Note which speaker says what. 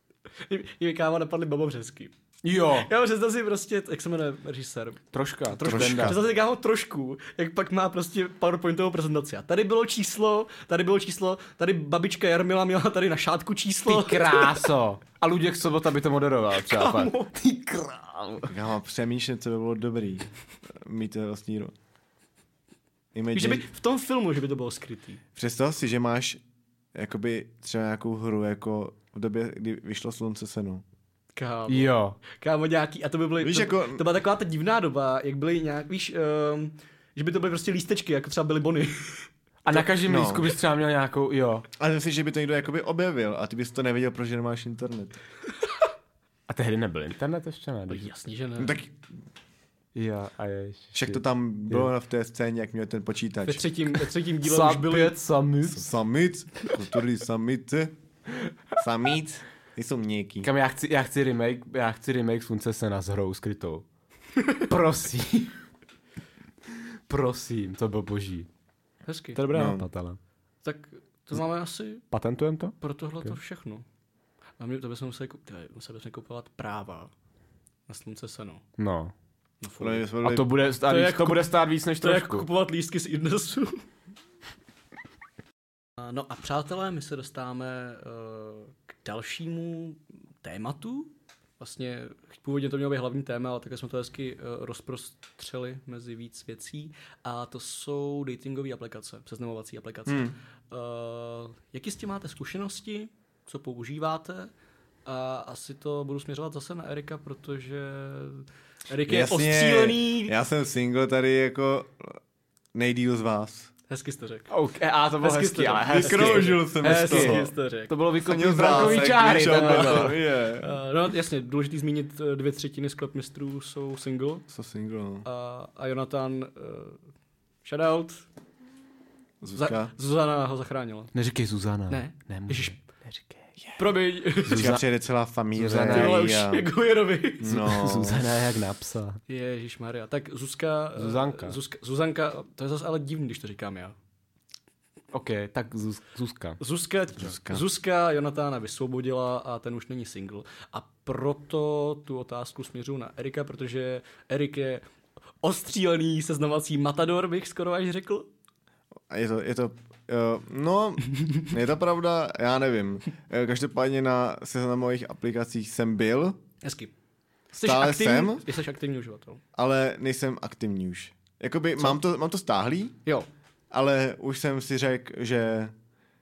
Speaker 1: I- I mi kámo napadly Baba Březky.
Speaker 2: Jo,
Speaker 1: Já představ si prostě, jak se jmenuje režisér.
Speaker 2: troška,
Speaker 3: Troška.
Speaker 2: troška.
Speaker 1: Představ si kámo trošku, jak pak má prostě PowerPointovou prezentaci. A tady bylo číslo, tady bylo číslo, tady babička Jarmila měla tady na šátku číslo.
Speaker 2: Ty kráso. A Luděk Sobota by to moderoval třeba. pak.
Speaker 1: Kámo, ty král.
Speaker 3: Kámo, přemýšlím, co by bylo dobrý. Mít vlastní... ro-
Speaker 1: Víš, že by
Speaker 3: Imagine...
Speaker 1: v tom filmu, že by to bylo skrytý.
Speaker 3: Představ si, že máš jakoby třeba nějakou hru jako v době, kdy vyšlo slunce senu.
Speaker 1: Kámo.
Speaker 2: Jo.
Speaker 1: Kámo nějaký, a to by byly,
Speaker 3: Víš,
Speaker 1: to,
Speaker 3: jako-
Speaker 1: to byla taková ta divná doba, jak byly nějak, víš, um, že by to byly prostě lístečky, jako třeba byly bony.
Speaker 2: A na každém
Speaker 3: no.
Speaker 2: lístku bys třeba měl nějakou, jo.
Speaker 3: A myslím si, že by to někdo jakoby objevil a ty bys to nevěděl, protože nemáš internet.
Speaker 2: A tehdy nebyl internet ještě ne. když-
Speaker 1: Jasně, že ne.
Speaker 3: No tak
Speaker 2: Jo, a jež.
Speaker 3: však to tam bylo v té scéně, jak měl ten počítač.
Speaker 1: Ve třetím, ve třetím díle už byly,
Speaker 2: Sapět samic.
Speaker 3: Samic, kulturní samice. Samic, nejsou měkký.
Speaker 2: Kam já chci, já chci remake, já chci remake Slunce se na s hrou skrytou. Prosím. Prosím, to byl boží.
Speaker 1: hezky.
Speaker 2: To je dobrá
Speaker 3: No.
Speaker 2: nápad, ale.
Speaker 1: Tak to máme asi
Speaker 2: Patentujeme to?
Speaker 1: pro tohle to všechno. A my to bychom museli, kup- tyhle, museli bychom kupovat práva na slunce seno.
Speaker 2: No.
Speaker 1: Na full.
Speaker 3: Podle mě jsme
Speaker 2: A to
Speaker 3: byli-
Speaker 2: bude stát,
Speaker 1: To
Speaker 2: to,
Speaker 1: je
Speaker 2: víc,
Speaker 1: jak
Speaker 2: to
Speaker 1: kup-
Speaker 2: bude stát víc než
Speaker 1: To je jako
Speaker 2: trošku.
Speaker 1: kupovat lístky z Idnesu. No a přátelé, my se dostáváme eh, k dalšímu tématu. Vlastně původně to mělo být hlavní téma, ale takhle jsme to hezky eh, rozprostřeli mezi víc věcí. A to jsou datingové aplikace, seznamovací aplikace. Hmm. Jaký s tím máte zkušenosti? Co používáte? A asi to budu směřovat zase na Erika, protože Erik je Jasně. ostřílený.
Speaker 3: já jsem single tady jako nejdíl z vás.
Speaker 1: Hezky jste řekl.
Speaker 2: Okay, a to bylo
Speaker 1: Hezky
Speaker 2: hezky,
Speaker 1: jste
Speaker 2: hezky ale
Speaker 1: to-
Speaker 2: hezky.
Speaker 3: Vykroužil jsem z
Speaker 1: Hezky
Speaker 3: toho.
Speaker 1: jste řekl.
Speaker 2: To bylo vykopný
Speaker 3: Měl
Speaker 2: z brankový
Speaker 3: zásek,
Speaker 2: čáry.
Speaker 3: víš,
Speaker 2: tenhle
Speaker 3: ale-
Speaker 2: to.
Speaker 3: je.
Speaker 1: Eh, No jasně, důležitý zmínit, eh, dvě třetiny sklep mistrů jsou single
Speaker 3: Jsou single, no.
Speaker 1: a, a Jonathan, uh, shoutout,
Speaker 3: Zuzka.
Speaker 1: za, Zuzana ho zachránila.
Speaker 2: Neříkej Zuzana.
Speaker 1: Ne.
Speaker 2: Nemůže.
Speaker 1: Ježiš.
Speaker 2: Neříkej.
Speaker 1: Promiň,
Speaker 3: Teďka přijede celá famílie.
Speaker 2: Zuzana
Speaker 1: ty vole už
Speaker 3: a-
Speaker 1: jako jerovi.
Speaker 3: No.
Speaker 2: Zuzana je jak napsa.
Speaker 1: Ježíš Maria. Tak Zuzka, eh,
Speaker 2: Zuzanka.
Speaker 1: Zuzka, Zuzanka, to je zase ale divný, když to říkám já.
Speaker 2: OK, tak Zuz, Zuzka.
Speaker 1: Zuzka, Zuzka. Zuzka Jonatána vysvobodila a ten už není single. A proto tu otázku směřuji na Erika, protože Erik je ostřílený seznamovací matador, bych skoro až řekl.
Speaker 3: A je to, je to, uh, no, je to pravda, já nevím. Eh, Každopádně na seznamových aplikacích jsem byl,
Speaker 1: Hezky. Jsi
Speaker 3: Stále
Speaker 1: aktivní,
Speaker 3: jsem?
Speaker 1: Jsi aktivní uživatel.
Speaker 3: ale nejsem aktivní už. Jakoby mám to, mám to stáhlý,
Speaker 1: Jo.
Speaker 3: ale už jsem si řekl, že